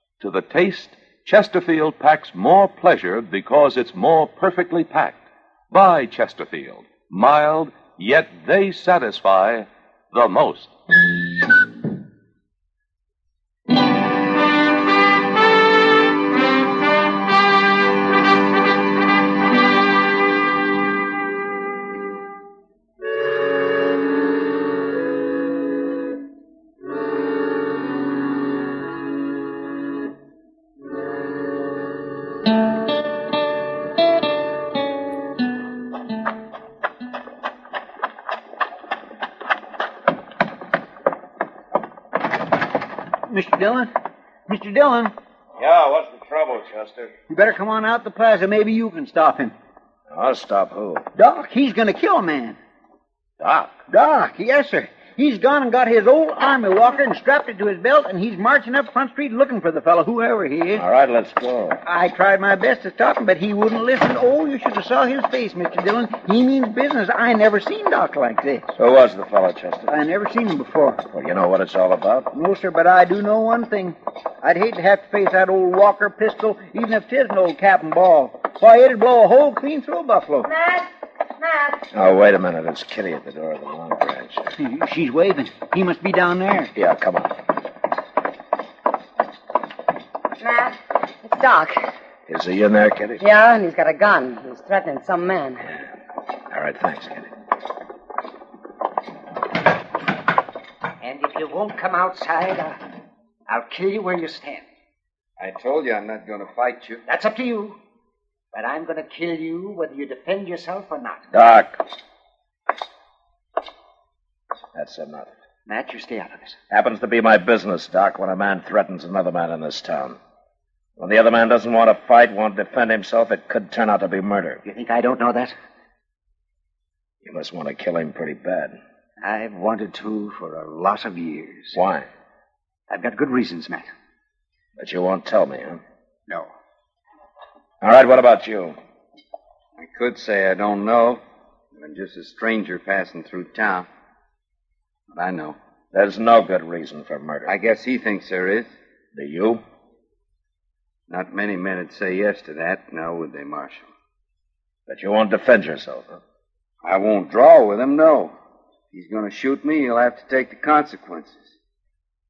to the taste, Chesterfield packs more pleasure because it's more perfectly packed. By Chesterfield, mild, yet they satisfy the most. Dillon? Mr. Dillon, Yeah, what's the trouble, Chester? you better come on out the plaza. Maybe you can stop him. I'll stop who? Doc, he's gonna kill a man. Doc. Doc, yes, sir. He's gone and got his old army walker and strapped it to his belt, and he's marching up Front Street looking for the fellow, whoever he is. All right, let's go. I tried my best to stop him, but he wouldn't listen. Oh, you should have saw his face, Mr. Dillon. He means business. I never seen Doc like this. Who was the fellow, Chester? I never seen him before. Well, you know what it's all about? No, sir, but I do know one thing. I'd hate to have to face that old Walker pistol, even if if 'tis an old cap and ball. Why, it'd blow a hole clean through a buffalo. Matt, Matt. Oh, wait a minute. It's Kitty at the door of the Long Branch. She's waving. He must be down there. Yeah, come on. Matt, it's Doc. Is he in there, Kitty? Yeah, and he's got a gun. He's threatening some man. Yeah. All right, thanks, Kitty. And if you won't come outside, I'll, I'll kill you where you stand. I told you I'm not going to fight you. That's up to you. But I'm going to kill you whether you defend yourself or not. Doc. That's enough. Matt, you stay out of this. Happens to be my business, Doc, when a man threatens another man in this town. When the other man doesn't want to fight, won't defend himself, it could turn out to be murder. You think I don't know that? You must want to kill him pretty bad. I've wanted to for a lot of years. Why? I've got good reasons, Matt. But you won't tell me, huh? No. All right, what about you? I could say I don't know. I'm just a stranger passing through town. But I know. There's no good reason for murder. I guess he thinks there is. Do you? Not many men would say yes to that, now would they, Marshal? But you won't defend yourself, huh? I won't draw with him, no. If he's going to shoot me, he'll have to take the consequences.